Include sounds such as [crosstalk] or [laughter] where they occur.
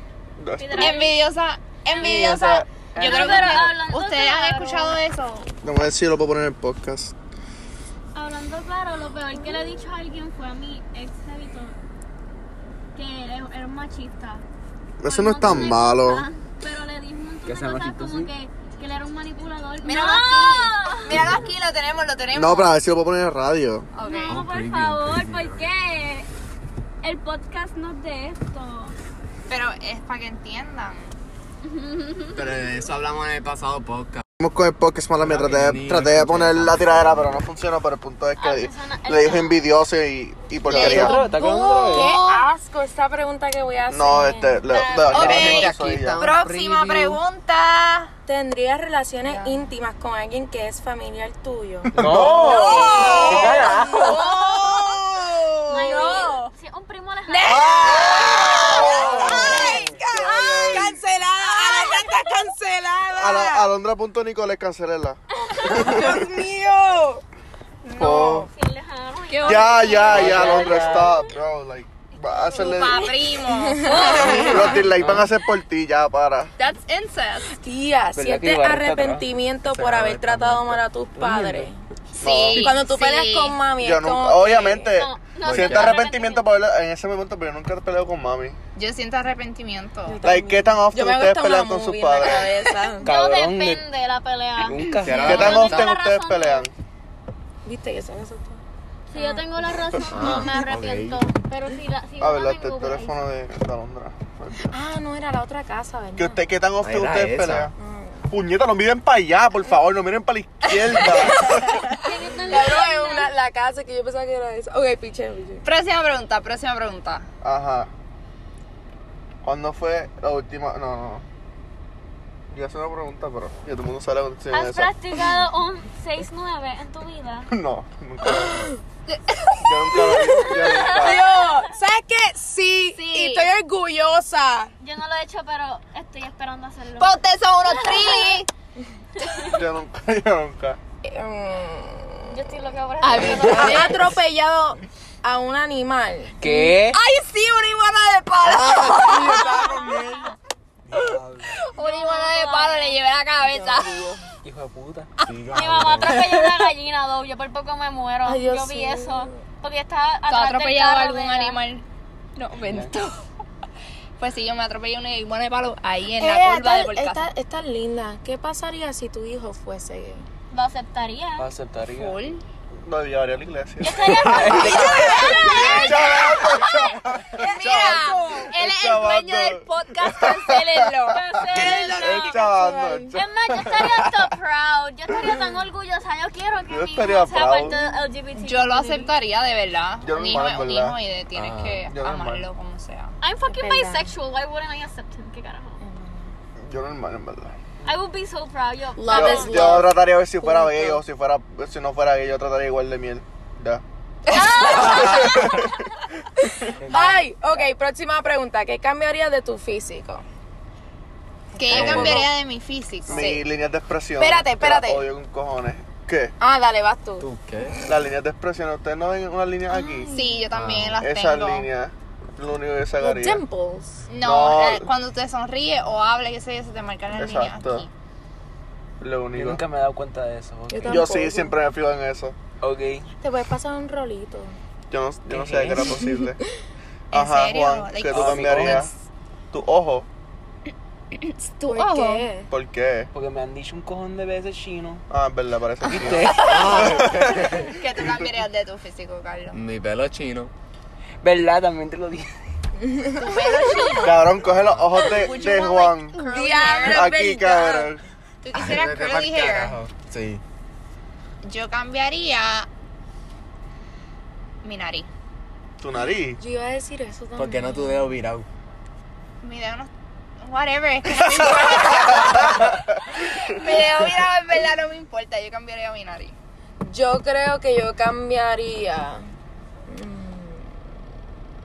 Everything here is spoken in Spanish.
Envidiosa, envidiosa. Yo creo Pero que hablando ustedes han claro. escuchado eso. No me si lo puedo poner en el podcast. Hablando claro, lo peor que le he dicho a alguien fue a mi ex jevito, que era, era un machista. Eso Por no un es tan montón de malo. cosas, Pero le dije un montón de Que sea cosas machista, como sí. que, que él era un manipulador. Míralo ¡No! aquí. Míralo aquí, lo tenemos, lo tenemos. No, pero a ver si lo puedo poner en radio. Ok. No, por favor, ¿por qué? El podcast no es de esto. Pero es para que entiendan. Pero de eso hablamos en el pasado podcast. Vamos con el podcast mala mía. Traté, de- Ni- traté de poner la tiradera, pero no funcionó. Pero el punto es Ah, que funciona. le dije envidioso y, y porquería. otra vez? ¿Está acabando otra vez? ¡Qué asco esta pregunta que voy a hacer! Ah. No, este, le, le, Ok. le- Aquí está. Próxima preview. pregunta. ¿Tendrías relaciones íntimas con alguien que es familiar tuyo? No. ¿Qué carajo? Ay, No. Si es un primo lejano. ¡Ay! [laughs] ay, Ah, ¡Cancelada! cancelada. A la- Alondra.nicoles, cancelela. [laughs] Dios mío. Oh. Bien lejano. Qué Ya, ya, ya, Ya, Alondra, ya. stop, bro. Like, va a Eh. hacerle. Papá, [laughs] primo. [laughs] Los dislikes van a hacer por ti, ya, para. That's incest. Tía, ¿Verdad que sientes Ibarra está arrepentimiento por Cerrado haber de tratado tanto. mal a tus padres. Sí. Cuando tú sí. peleas con mami, Yo es como nunca, que- obviamente, No, no siento siento arrepentimiento por haberla- en ese momento, pero yo nunca peleo con mami. Yo siento arrepentimiento. Like, ¿qué tan often Yo me ustedes gusta una pelean con sus movie en la padres? [laughs] cabeza. No Cabrón, me- depende de la pelea. Nunca. Será ¿Qué tan la Yo tengo often la ustedes razón. pelean? Viste, yo se me asustó. Si yo tengo la razón, Ah. no me arrepiento. Pero si la. Si A yo ver, no este tengo, el pues, teléfono de de Alondra. Ah, no, era la otra casa, ¿verdad? ¿Qué, usted, ¿Qué tan often Era ustedes esa. pelean? Puñeta, no miren para allá, por favor, no miren para la [laughs] izquierda. ¿quién está en la Cabrón, línea? es una, la casa que yo pensaba que era esa. Ok, piche, piche. Próxima pregunta, próxima pregunta. Ajá. ¿Cuándo fue la última? No, no, no. Yo iba a hacer una pregunta, pero ya todo el mundo sabe la contestación de ¿Has esa. practicado un 6-9 en tu vida? No, nunca. lo- yo nunca lo hice, yo nunca. Dios, ¿sabes qué? Sí, Sí. y estoy orgullosa. Yo no lo he hecho, pero estoy esperando hacerlo. Pues ustedes son unos [laughs] trillis. Yo nunca, yo nunca. Yo estoy loca por Había hacerlo. atropellado a un animal. ¿Qué? ¡Ay, sí! ¡Una iguana de palo! Ah, [laughs] Una iguana de palo le llevé la cabeza. Hijo de puta. Mi mamá atropelló una gallina, doble. Yo por poco me muero. Ay, yo Dios vi mío. eso. Porque estaba ¿Tú has atrás del atropellado a carro algún de ella. animal? No, bendito. [laughs] Pues sí, yo me atropellé una iguana de palo ahí en Eh, la curva de está- Porcasa. está- está linda. ¿Qué pasaría si tu hijo fuese gay? Lo aceptaría. Aceptaría. Full. Lo llevaría a la iglesia. [laughs] Mira, él es el Chavando. dueño del [laughs] podcast, cancelenlo. Cancélenlo. El chavando, Es más, yo estaría tan proud. Yo estaría tan orgullosa. Yo quiero que Yo mi hijo estaría sea parte proud. del LGBT. Yo lo aceptaría de verdad. Yo un normal, hijo es un ¿verdad? hijo y de- tienes Ah, que yo normal. amarlo como sea. I'm Es fucking verdad. bisexual. Why wouldn't I accept him? ¿Qué carajo? Yo normal, en verdad. I would be so proud. Yo, Love is Yo, love. yo trataría de ver si fuera Punto. gay o si, fuera, si no fuera gay, yo trataría igual de miel. Ya. Ay, ok, próxima pregunta. ¿Qué cambiaría de tu físico? Que yo cambiaría de mi físico. Mis líneas de expresión. Espérate, que las espérate. Odio con cojones. ¿Qué? Ah, dale, vas tú. ¿Tú qué? Las líneas de expresión. ¿Ustedes no ven unas líneas aquí? Ah, Sí, yo también las Esas tengo. líneas. Lo único que Los sacaría. dimples. No, No. eh, cuando te sonríe o habla, que sé yo, se te marcan las Exacto. líneas aquí. Lo Yo único. nunca me he dado cuenta de eso. ok. Yo Yo Tampoco. sí, siempre me fijo en eso. Ok. Te puedes pasar un rolito. Yo no, yo no sabía que era posible. [laughs] ¿En Ajá, serio? Juan, Like, ¿qué tú oh, cambiarías? Tu ojo, ¿Tú ¿Por ojo. qué? ¿por qué? Porque me han dicho un cojón de veces chino. Ah, es verdad, parece que ¿Viste? [laughs] ¿Qué te cambiarías de tu físico, Carlos? Mi pelo chino. ¿Verdad? También te lo dije. Cabrón, coge los ojos de, Would you de want, Juan. [laughs] like, curly hair? Diablo, Aquí, cabrón. ¿Tú quisieras Vete pa'l Ah, curly hair? carajo. Sí. Yo cambiaría mi nariz. Tu nariz. Yo iba a decir eso también. ¿Por qué no tu dedo virado? Mi dedo no. Whatever, es que no [laughs] me importa. Mi dedo, mira, en verdad no me importa. Yo cambiaría mi nariz. Yo creo que yo cambiaría. mm,